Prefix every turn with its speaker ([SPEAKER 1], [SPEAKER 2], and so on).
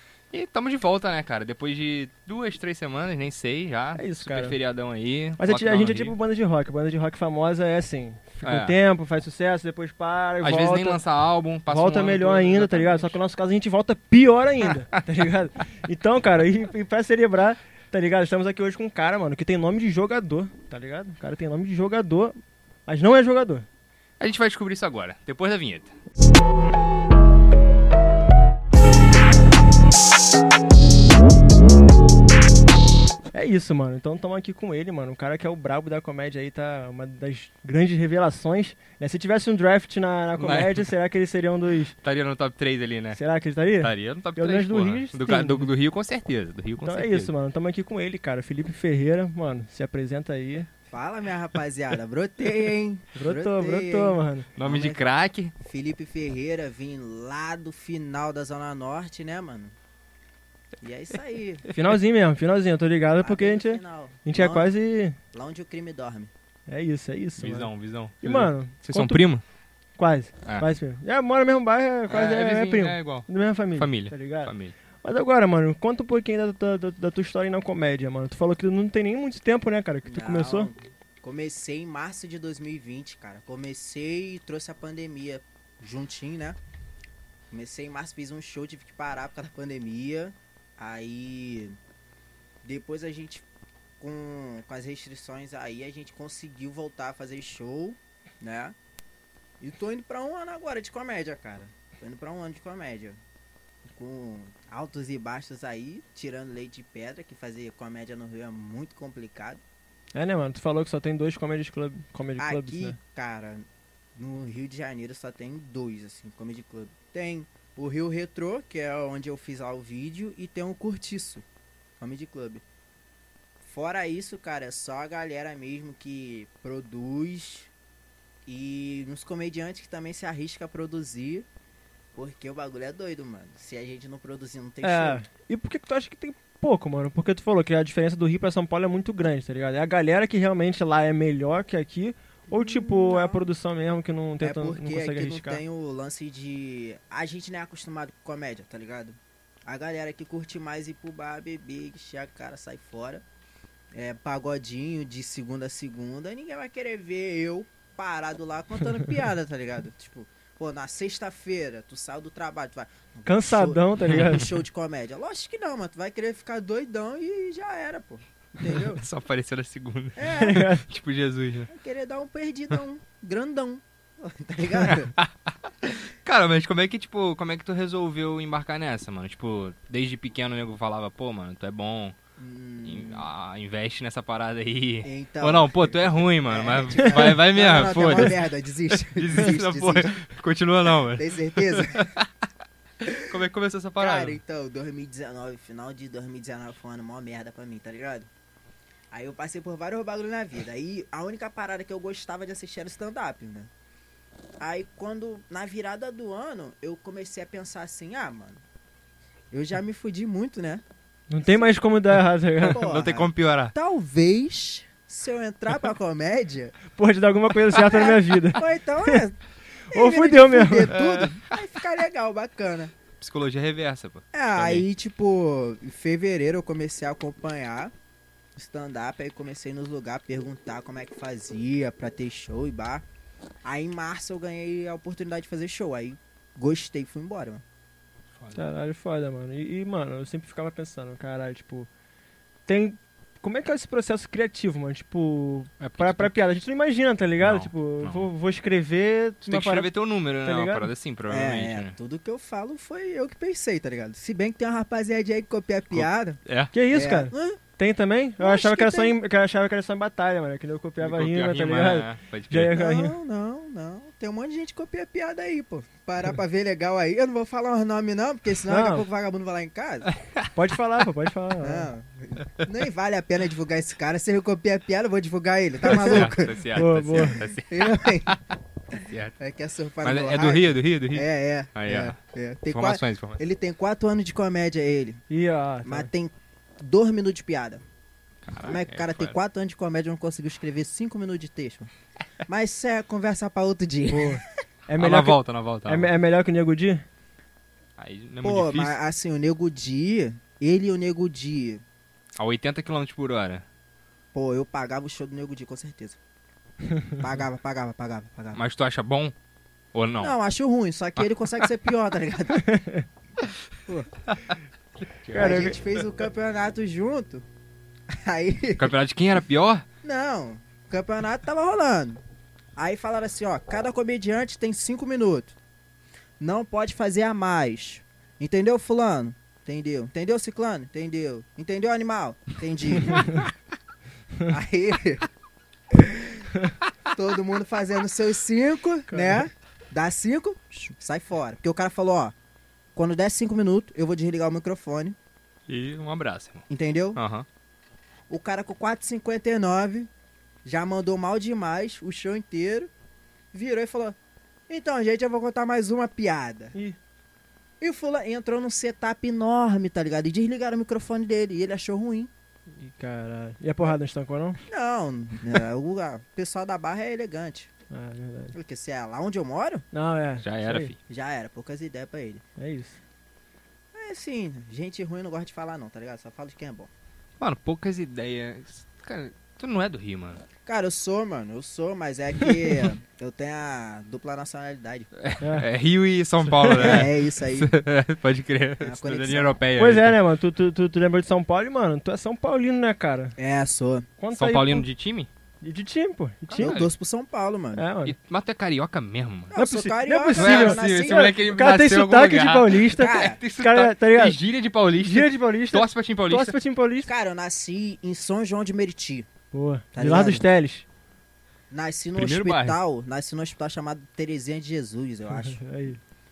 [SPEAKER 1] E tamo de volta, né, cara? Depois de duas, três semanas, nem sei já.
[SPEAKER 2] É isso,
[SPEAKER 1] Super
[SPEAKER 2] cara.
[SPEAKER 1] feriadão aí.
[SPEAKER 2] Mas a, ti- a
[SPEAKER 1] lockdown
[SPEAKER 2] gente é
[SPEAKER 1] no
[SPEAKER 2] tipo
[SPEAKER 1] Rio.
[SPEAKER 2] banda de rock. Banda de rock famosa é assim. Fica
[SPEAKER 1] É.
[SPEAKER 2] um tempo, faz sucesso, depois para,
[SPEAKER 1] Às
[SPEAKER 2] volta.
[SPEAKER 1] vezes nem lança álbum, passa um
[SPEAKER 2] volta
[SPEAKER 1] ano
[SPEAKER 2] melhor
[SPEAKER 1] todo,
[SPEAKER 2] ainda, tá ligado? Só que no nosso caso a gente volta pior ainda, tá ligado? Então, cara, e, e pra celebrar, tá ligado? Estamos aqui hoje com um cara, mano, que tem nome de jogador, tá ligado? O cara tem nome de jogador, mas não é jogador.
[SPEAKER 1] A gente vai descobrir isso agora, depois da vinheta.
[SPEAKER 2] É isso, mano. Então estamos aqui com ele, mano. Um cara que é o brabo da comédia aí, tá? Uma das grandes revelações. né? Se tivesse um draft na, na comédia, será que ele seria um dos.
[SPEAKER 1] Estaria no top 3 ali, né?
[SPEAKER 2] Será que ele estaria?
[SPEAKER 1] Estaria no top
[SPEAKER 2] Pelo
[SPEAKER 1] 3,
[SPEAKER 2] menos do
[SPEAKER 1] porra.
[SPEAKER 2] Rio,
[SPEAKER 1] do,
[SPEAKER 2] sim.
[SPEAKER 1] ca- do- do Rio, com certeza. Do Rio, com
[SPEAKER 2] Então é
[SPEAKER 1] certeza.
[SPEAKER 2] isso, mano. Estamos aqui com ele, cara. Felipe Ferreira, mano, se apresenta aí.
[SPEAKER 3] Fala, minha rapaziada. Brotei, hein?
[SPEAKER 2] Brotou,
[SPEAKER 3] Brotei,
[SPEAKER 2] brotou,
[SPEAKER 3] hein?
[SPEAKER 2] mano.
[SPEAKER 1] Nome de
[SPEAKER 3] Realmente.
[SPEAKER 1] craque.
[SPEAKER 3] Felipe Ferreira, vim lá do final da Zona Norte, né, mano? E é isso aí.
[SPEAKER 2] Finalzinho mesmo, finalzinho. Eu tô ligado
[SPEAKER 3] Lá
[SPEAKER 2] porque a
[SPEAKER 3] bem no
[SPEAKER 2] gente, a
[SPEAKER 3] final.
[SPEAKER 2] gente é
[SPEAKER 3] Lá-
[SPEAKER 2] quase.
[SPEAKER 3] Lá onde o crime dorme.
[SPEAKER 2] É isso, é isso. Mano.
[SPEAKER 1] Visão, visão.
[SPEAKER 2] E, mano,
[SPEAKER 1] Vocês
[SPEAKER 2] conta-
[SPEAKER 1] são primo?
[SPEAKER 2] Quase,
[SPEAKER 1] Ah.
[SPEAKER 2] quase primo. É, mora no mesmo bairro, é quase é, é
[SPEAKER 1] vizinho,
[SPEAKER 2] primo.
[SPEAKER 1] é igual.
[SPEAKER 2] Da mesma família.
[SPEAKER 1] Família.
[SPEAKER 2] Tá ligado?
[SPEAKER 1] É. Família.
[SPEAKER 2] Mas agora, mano, conta um pouquinho da, tua- da- da tua história na comédia, mano. Tu falou que não tem nem muito tempo, né, cara, que tu
[SPEAKER 3] Não,
[SPEAKER 2] começou.
[SPEAKER 3] Comecei em março de 2020, cara. Comecei e trouxe a pandemia juntinho, né? Comecei em março, fiz um show, tive que parar por causa da pandemia. Aí. Depois a gente, com, com as restrições aí, a gente conseguiu voltar a fazer show, né? E tô indo pra um ano agora de comédia, cara. Tô indo pra um ano de comédia. Com altos e baixos aí, tirando leite de pedra, que fazer comédia no Rio é muito complicado.
[SPEAKER 2] É, né, mano? Tu falou que só tem dois comedy club, comedy clubs,
[SPEAKER 3] Aqui,
[SPEAKER 2] né?
[SPEAKER 3] cara, no Rio de Janeiro só tem dois, assim, comedy club. Tem o Rio Retrô, que é onde eu fiz lá o vídeo, e tem o Curtiço, comedy club. Fora isso, cara, é só a galera mesmo que produz e uns comediantes que também se arrisca a produzir, porque o bagulho é doido, mano. Se a gente não produzir, não tem
[SPEAKER 2] É.
[SPEAKER 3] show.
[SPEAKER 2] E por que que tu acha que tem pouco, mano? Porque tu falou que a diferença do Rio pra São Paulo é muito grande, tá ligado? É a galera que realmente lá é melhor que aqui, ou tipo, é a
[SPEAKER 3] Não.
[SPEAKER 2] produção mesmo que não tenta,
[SPEAKER 3] é
[SPEAKER 2] não
[SPEAKER 3] porque
[SPEAKER 2] consegue
[SPEAKER 3] aqui
[SPEAKER 2] arriscar.
[SPEAKER 3] não tem o lance de. A gente não é acostumado com comédia, tá ligado? A galera que curte mais ir pro bar, beber, encher a cara, sai fora. É pagodinho de segunda a segunda. Ninguém vai querer ver eu parado lá contando piada, tá ligado? Tipo, pô, na sexta-feira, tu saiu do trabalho, tu vai.
[SPEAKER 2] Cansadão, tá ligado?
[SPEAKER 3] Show, show de comédia. Lógico que não, mano. Tu vai querer ficar doidão e já era, pô. Entendeu?
[SPEAKER 1] Só apareceu na segunda.
[SPEAKER 3] É,
[SPEAKER 1] tipo Jesus, né?
[SPEAKER 3] vai querer dar um perdidão, grandão. Tá ligado?
[SPEAKER 1] Cara, mas como é que, tipo, como é que tu resolveu embarcar nessa, mano? Tipo, desde pequeno o nego falava, pô, mano, tu é bom, in-
[SPEAKER 3] Hum,
[SPEAKER 1] ah, investe nessa parada aí.
[SPEAKER 3] Então,
[SPEAKER 1] Ou não, pô, tu é ruim, mano,
[SPEAKER 3] É,
[SPEAKER 1] mas
[SPEAKER 3] tipo,
[SPEAKER 1] vai, vai
[SPEAKER 3] Não, não,
[SPEAKER 1] mesmo,
[SPEAKER 3] não, tem uma
[SPEAKER 1] foda-se.
[SPEAKER 3] merda, desiste.
[SPEAKER 1] Desiste da porra. Continua não, mano.
[SPEAKER 3] Tem certeza?
[SPEAKER 1] Como é que começou essa parada?
[SPEAKER 3] Cara, então, 2019, final de 2019 foi um ano mó merda pra mim, tá ligado? Aí eu passei por vários bagulho na vida. Aí a única parada que eu gostava de assistir era stand-up, né? Aí quando, na virada do ano, eu comecei a pensar assim, ah, mano, eu já me fudi muito, né?
[SPEAKER 2] Não tem mais como dar errado, tá ligado?
[SPEAKER 1] não tem
[SPEAKER 3] Porra,
[SPEAKER 1] como piorar.
[SPEAKER 3] Talvez, se eu entrar pra comédia,
[SPEAKER 2] Pode dar alguma coisa certa na minha vida.
[SPEAKER 3] ou então é...
[SPEAKER 2] Ou
[SPEAKER 3] termina de
[SPEAKER 2] fudeu mesmo.
[SPEAKER 3] fuder
[SPEAKER 1] É.
[SPEAKER 3] tudo, aí fica legal, bacana.
[SPEAKER 1] Psicologia reversa, pô.
[SPEAKER 3] É, aí, tipo, em fevereiro eu comecei a acompanhar stand-up, aí comecei nos lugares perguntar como é que fazia pra ter show e bar. Aí em março eu ganhei a oportunidade de fazer show, aí gostei e fui embora, mano.
[SPEAKER 2] Caralho, foda, mano. E, e, mano, eu sempre ficava pensando, caralho, tipo, tem. Como é que é esse processo criativo, mano? Tipo,
[SPEAKER 1] É porque
[SPEAKER 2] pra,
[SPEAKER 1] tu
[SPEAKER 2] pra piada, a gente não imagina, tá ligado?
[SPEAKER 1] Não,
[SPEAKER 2] tipo,
[SPEAKER 1] não.
[SPEAKER 2] Vou, vou escrever.
[SPEAKER 1] Tu tem que escrever teu número,
[SPEAKER 2] tá
[SPEAKER 1] né? Uma
[SPEAKER 2] ligado?
[SPEAKER 1] parada assim, provavelmente,
[SPEAKER 3] É, é,
[SPEAKER 1] né?
[SPEAKER 3] tudo que eu falo foi eu que pensei, tá ligado? Se bem que tem uma rapaziada aí que copia a piada.
[SPEAKER 1] É.
[SPEAKER 2] Que isso,
[SPEAKER 3] é,
[SPEAKER 2] cara?
[SPEAKER 3] hã?
[SPEAKER 2] Tem também? Eu
[SPEAKER 3] Acho
[SPEAKER 2] achava que,
[SPEAKER 3] que
[SPEAKER 2] era só
[SPEAKER 3] tem.
[SPEAKER 2] em, que eu achava que era só em batalha, mano. Que eu copiava
[SPEAKER 1] Copia
[SPEAKER 2] rima, tá
[SPEAKER 1] rima,
[SPEAKER 2] ligado?
[SPEAKER 1] é, Pode
[SPEAKER 2] Já
[SPEAKER 1] crer.
[SPEAKER 2] ia com a rima.
[SPEAKER 3] Não, não, não. Tem um monte de gente que copia a piada aí, pô. Parar pra ver legal aí. Eu não vou falar os nomes não, porque senão daqui a
[SPEAKER 2] Não.
[SPEAKER 3] pouco o vagabundo vai lá em casa.
[SPEAKER 2] Pode falar, pô, pode falar.
[SPEAKER 3] Ah. Não, É. nem vale a pena divulgar esse cara. Se eu copiar a piada, eu vou divulgar ele. Tá maluco?
[SPEAKER 1] Tá certo, tá certo,
[SPEAKER 2] Boa,
[SPEAKER 1] tá
[SPEAKER 2] boa.
[SPEAKER 1] certo, tá certo.
[SPEAKER 3] Eu, hein?
[SPEAKER 1] certo.
[SPEAKER 3] É que é surfar
[SPEAKER 1] Mas
[SPEAKER 3] no
[SPEAKER 1] é,
[SPEAKER 3] meu
[SPEAKER 1] é do
[SPEAKER 3] rádio.
[SPEAKER 1] Rio, do Rio, do Rio?
[SPEAKER 3] É, é.
[SPEAKER 1] Aí,
[SPEAKER 3] é,
[SPEAKER 1] ó.
[SPEAKER 3] é. Tem qua-
[SPEAKER 1] informações, Tá informações.
[SPEAKER 3] Ele tem 4 anos de comédia, ele.
[SPEAKER 2] E ó. tá.
[SPEAKER 3] Mas tem 2 minutos de piada.
[SPEAKER 1] Caraca,
[SPEAKER 3] Como é que o cara
[SPEAKER 1] Ah, foda.
[SPEAKER 3] tem 4 anos de comédia e não conseguiu escrever 5 minutos de texto? Mas isso é conversa pra outro dia.
[SPEAKER 2] Pô, é
[SPEAKER 1] Ah,
[SPEAKER 2] melhor
[SPEAKER 1] na
[SPEAKER 2] que,
[SPEAKER 1] volta, na volta.
[SPEAKER 2] é, me- é melhor que o Nego Di?
[SPEAKER 1] Aí não é muito
[SPEAKER 3] Pô,
[SPEAKER 1] difícil.
[SPEAKER 3] mas assim, o Nego Di, ele e o Nego Di.
[SPEAKER 1] A 80 km por hora.
[SPEAKER 3] Pô, eu pagava o show do Nego Di, com certeza. Pagava, pagava, pagava, pagava.
[SPEAKER 1] Mas tu acha bom? Ou não?
[SPEAKER 3] Ah. Não, acho ruim, só que ele consegue ser pior, tá ligado?
[SPEAKER 2] Cara,
[SPEAKER 3] a
[SPEAKER 2] eu-
[SPEAKER 3] gente fez o campeonato junto. Aí,
[SPEAKER 1] O campeonato de quem era pior?
[SPEAKER 3] não, o campeonato tava rolando. Aí falaram assim, ó, cada comediante tem cinco minutos. Não pode fazer a mais. Entendeu, fulano? Entendeu. Entendeu, ciclano? Entendeu. Entendeu, animal? Entendi. Aí, todo mundo fazendo seus cinco, né? Dá cinco, sai fora. Porque o cara falou, ó, quando der cinco minutos, eu vou desligar o microfone,
[SPEAKER 1] E um abraço, irmão.
[SPEAKER 3] entendeu?
[SPEAKER 1] Aham.
[SPEAKER 3] O cara com 4,59 já mandou mal demais o show inteiro. Virou e falou: Então, gente, eu vou contar mais uma piada.
[SPEAKER 2] Ih.
[SPEAKER 3] E o Fula entrou num setup enorme, tá ligado? E desligaram o microfone dele. E ele achou ruim.
[SPEAKER 2] Ih, Caralho. E a porrada não estancou, não?
[SPEAKER 3] Não, é, o a- o pessoal da barra é elegante.
[SPEAKER 2] Ah, é verdade.
[SPEAKER 3] Porque se é lá onde eu moro,
[SPEAKER 2] Não, é.
[SPEAKER 1] Já
[SPEAKER 2] isso
[SPEAKER 1] era,
[SPEAKER 2] aí.
[SPEAKER 1] filho.
[SPEAKER 3] já era, poucas ideias pra ele.
[SPEAKER 2] É isso.
[SPEAKER 3] É assim, gente ruim não gosta de falar, não, tá ligado? Só fala de quem é bom.
[SPEAKER 1] Mano, poucas ideias. Cara, tu não é do Rio, mano.
[SPEAKER 3] Cara, eu sou, mano, eu sou, mas é que eu tenho a dupla nacionalidade.
[SPEAKER 2] É.
[SPEAKER 1] É Rio e São Paulo, né?
[SPEAKER 3] É, é isso aí.
[SPEAKER 1] Pode crer.
[SPEAKER 3] É uma
[SPEAKER 1] Cidadania
[SPEAKER 3] conexão.
[SPEAKER 1] europeia. tá?
[SPEAKER 2] Pois é, né, mano? Tu, tu, tu, tu lembrou de São Paulo e, mano, tu é São Paulino, né, cara?
[SPEAKER 3] É, sou.
[SPEAKER 2] Conta
[SPEAKER 1] São
[SPEAKER 2] tá aí,
[SPEAKER 1] Paulino
[SPEAKER 2] pô.
[SPEAKER 1] de time?
[SPEAKER 2] de... de time, pô. De time.
[SPEAKER 3] Eu torço pro São Paulo, mano.
[SPEAKER 2] É, mano.
[SPEAKER 1] E, mas tu é carioca mesmo, mano.
[SPEAKER 3] Não,
[SPEAKER 2] Não é
[SPEAKER 3] eu sou
[SPEAKER 2] possível,
[SPEAKER 3] carioca,
[SPEAKER 2] não é possível. Não
[SPEAKER 3] né?
[SPEAKER 2] é
[SPEAKER 3] Eu
[SPEAKER 1] possível, esse
[SPEAKER 3] nasci-
[SPEAKER 1] moleque, ele
[SPEAKER 2] O cara tem
[SPEAKER 1] nasceu em algum
[SPEAKER 2] sotaque de
[SPEAKER 1] lugar.
[SPEAKER 2] paulista.
[SPEAKER 3] Cara,
[SPEAKER 1] Tem sotaque-
[SPEAKER 2] cara, tá ligado?
[SPEAKER 1] Tem gíria de paulista.
[SPEAKER 2] Dia de paulista.
[SPEAKER 1] Torce pra time paulista.
[SPEAKER 2] Torce pra time paulista.
[SPEAKER 3] Cara, eu nasci em São João de Meriti.
[SPEAKER 2] Pô,
[SPEAKER 3] Tá
[SPEAKER 2] de lá
[SPEAKER 3] ligado?
[SPEAKER 2] dos teles.
[SPEAKER 3] Nasci no
[SPEAKER 1] Primeiro
[SPEAKER 3] hospital, nasci num hospital chamado Terezinha de Jesus, eu acho.
[SPEAKER 2] Aí.